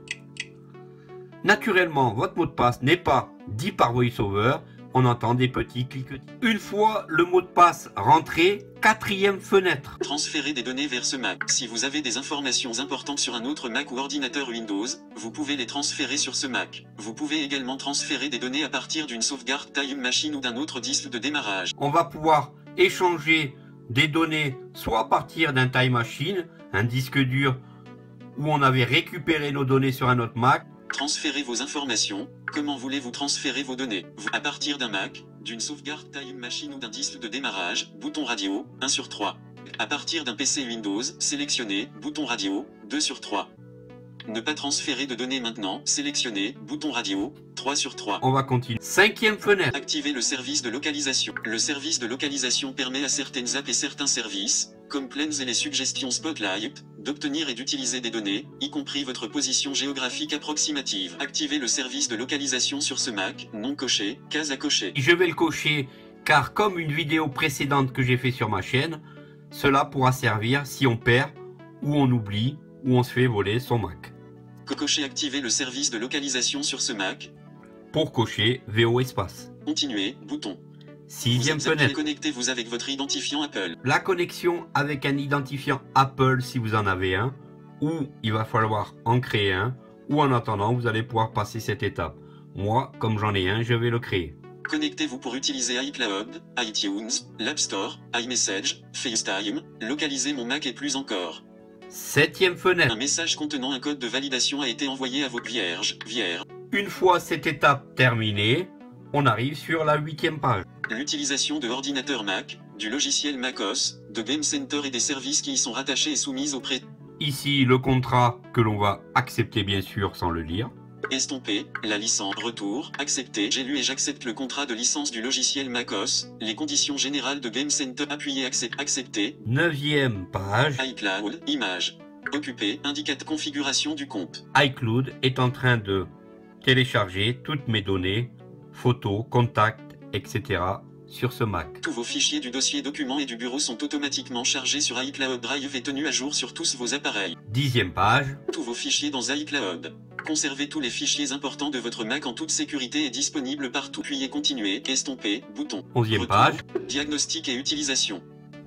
Naturellement, votre mot de passe n'est pas dit par VoiceOver. On entend des petits cliquetis. Une fois le mot de passe rentré, quatrième fenêtre. Transférer des données vers ce Mac. Si vous avez des informations importantes sur un autre Mac ou ordinateur Windows, vous pouvez les transférer sur ce Mac. Vous pouvez également transférer des données à partir d'une sauvegarde Time Machine ou d'un autre disque de démarrage. On va pouvoir échanger des données soit à partir d'un Time Machine, un disque dur où on avait récupéré nos données sur un autre Mac, Transférer vos informations. Comment voulez-vous transférer vos données À partir d'un Mac, d'une sauvegarde Time Machine ou d'un disque de démarrage, bouton radio, 1 sur 3. À partir d'un PC Windows, sélectionnez, bouton radio, 2 sur 3. Ne pas transférer de données maintenant, sélectionnez, bouton radio, 3 sur 3. on va continuer. Cinquième fenêtre. Activez le service de localisation. Le service de localisation permet à certaines apps et certains services, comme Plans et les suggestions Spotlight, d'obtenir et d'utiliser des données, y compris votre position géographique approximative. Activez le service de localisation sur ce Mac, non coché, case à cocher. Je vais le cocher car comme une vidéo précédente que j'ai fait sur ma chaîne, cela pourra servir si on perd ou on oublie ou on se fait voler son Mac. Co- Cocher activer le service de localisation sur ce Mac. Pour cocher VO espace. Continuer, bouton. Sixième vous êtes appelé fenêtre. Connectez-vous avec votre identifiant Apple. La connexion avec un identifiant Apple si vous en avez un, ou il va falloir en créer un, ou en attendant vous allez pouvoir passer cette étape. Moi, comme j'en ai un, je vais le créer. Connectez-vous pour utiliser iCloud, iTunes, l'App Store, iMessage, FaceTime, localiser mon Mac et plus encore. Septième Un fenêtre. message contenant un code de validation a été envoyé à votre vierge, vierge. Une fois cette étape terminée, on arrive sur la huitième page. L'utilisation de ordinateurs Mac, du logiciel MacOS, de Game Center et des services qui y sont rattachés et soumis au prêt. Ici, le contrat que l'on va accepter bien sûr sans le lire. Estomper, la licence, retour, accepter, j'ai lu et j'accepte le contrat de licence du logiciel MacOS, les conditions générales de Game Center, appuyer accept, accepter, Neuvième page. iCloud, image, occuper, indicateur configuration du compte. iCloud est en train de télécharger toutes mes données, photos, contacts, etc. sur ce Mac. Tous vos fichiers du dossier documents et du bureau sont automatiquement chargés sur iCloud Drive et tenus à jour sur tous vos appareils. Dixième page. Tous vos fichiers dans iCloud. Conservez tous les fichiers importants de votre Mac en toute sécurité et disponibles partout. Puis continuer, estomper, bouton. Onzième Retour, page. Diagnostic et utilisation.